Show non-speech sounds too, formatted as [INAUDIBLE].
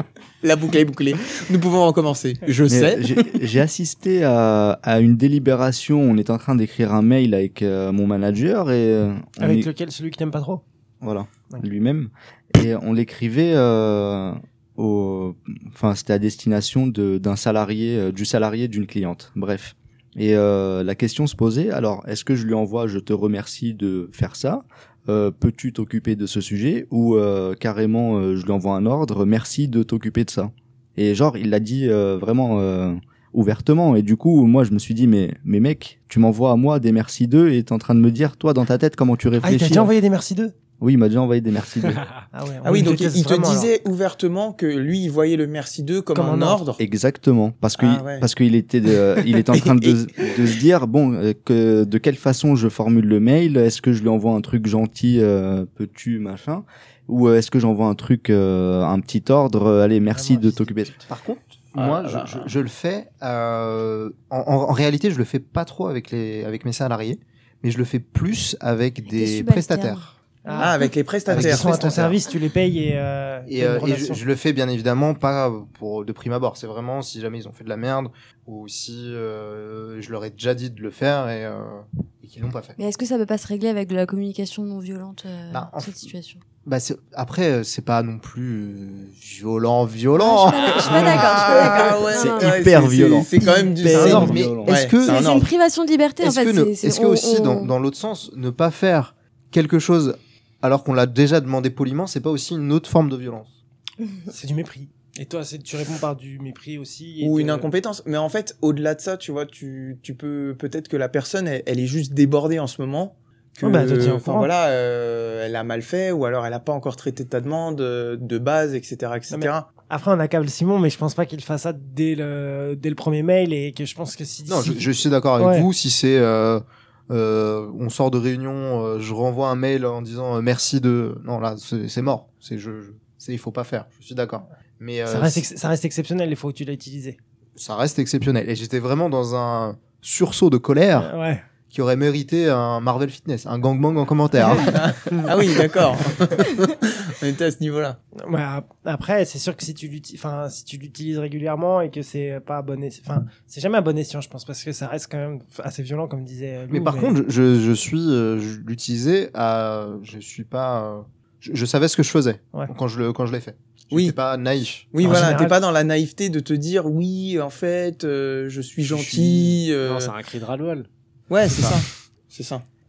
La boucle est bouclée. Nous pouvons en commencer. Je Mais sais. j'ai- J'ai assisté à, à une délibération. On est en train d'écrire un mail avec euh, mon manager et euh, on Avec est- lequel celui qui t'aime pas trop. voilà Ok. lui-même et on l'écrivait euh, au, enfin c'était à destination de- d'un salarié, euh, du salarié d'une cliente. Bref. Et euh, la question se posait, alors est-ce que je lui envoie je te remercie de faire ça Euh, Peux-tu t'occuper de ce sujet Ou euh, carrément euh, je lui envoie un ordre, merci de t'occuper de ça. Et genre il l'a dit euh, vraiment euh, ouvertement. Et du coup moi je me suis dit mais, mais mec, tu m'envoies à moi des merci d'eux et t'es en train de me dire toi dans ta tête comment tu Ah, il t'a réfléchis. hein. déjà envoyé des merci d'eux Oui il m'a déjà envoyé des merci d'eux. Ah, ouais, Ah oui, donc il te disait ouvertement que lui, il voyait le merci 2 comme, Comme un un ordre. Exactement, parce que Ah ouais. parce qu'il était de- euh, il est en train de, de se dire bon euh, que de quelle façon je formule le mail, est-ce que je lui envoie un truc gentil, euh, peux-tu machin, ou euh, est-ce que j'envoie un truc euh, un petit ordre, euh, allez merci de t'occuper. Par contre, Ah moi, là je, là. je- je le fais. euh, en, en- en réalité, je le fais pas trop avec les, avec mes salariés, mais je le fais plus avec des subalternes. prestataires. Ah, avec les Avec Avec ils prestataires. des sont à ton prestataires. service, tu les payes et. euh, t'as Et, une euh, et je, relation. je le fais bien évidemment pas pour de prime abord. C'est vraiment si jamais ils ont fait de la merde ou si euh, je leur ai déjà dit de le faire et, euh, et qu'ils l'ont pas fait. Mais est-ce que ça peut pas se régler avec de la communication non violente euh, Bah, en cette fait- situation Bah c'est- après euh, c'est pas non plus euh, violent violent. Ah, Je suis pas d'accord. Je suis pas Ah d'accord. ouais, Non, non, C'est non. ouais, hyper c'est- violent. C'est quand même [LAUGHS] du Mais- c'est mais énorme. violent. Ouais, est-ce que c'est un C'est c'est une ordre. privation de liberté en Est-ce fait. que, ne- c'est- est-ce c'est- que on- aussi on- dans, dans l'autre sens ne pas faire quelque chose alors qu'on l'a déjà demandé poliment c'est pas aussi une autre forme de violence C'est du mépris. Et toi, c'est- tu réponds par du mépris aussi. et Ou de- une incompétence. Mais en fait, au-delà de ça, tu vois, tu, tu peux peut-être que la personne, elle, elle est juste débordée en ce moment. Que, Ouais, bah, toi, t'es au enfin courant. voilà, euh, elle a mal fait ou alors elle a pas encore traité ta demande euh, de base, etc., etc. Non, mais- Après, on accable Simon, mais je pense pas qu'il fasse ça dès le, dès le premier mail et que je pense que si. non je, si- je suis d'accord avec Ouais. vous si c'est euh, euh, on sort de réunion euh, je renvoie un mail en disant euh, merci de non là c'est c'est mort c'est je, je- c'est il faut pas faire je suis d'accord mais euh, Ça reste, ex- ça reste exceptionnel les fois où tu l'as utilisé. ça reste exceptionnel et j'étais vraiment dans un sursaut de colère Euh, ouais. qui aurait mérité un Marvel Fitness un gangbang en commentaire hein. Ah oui, [LAUGHS] d'accord. On était à ce niveau-là. Ouais, ap- après, c'est sûr que si tu l'uti- enfin, si tu l'utilises régulièrement et que c'est pas à bon escient, enfin, c'est jamais à bon escient, je pense, parce que ça reste quand même assez violent, comme disait. Lou, Mais par contre, je, je suis, euh, je l'utilisais à, je suis pas, euh, je, je savais ce que je faisais Ouais. quand je le quand je l'ai fait. J'étais Oui. pas naïf. Oui, En voilà, général- t'es pas dans la naïveté de te dire oui, en fait, euh, je suis gentil. euh, Non, c'est un cri de ras-le-bol. Ouais, c'est ça. C'est ça.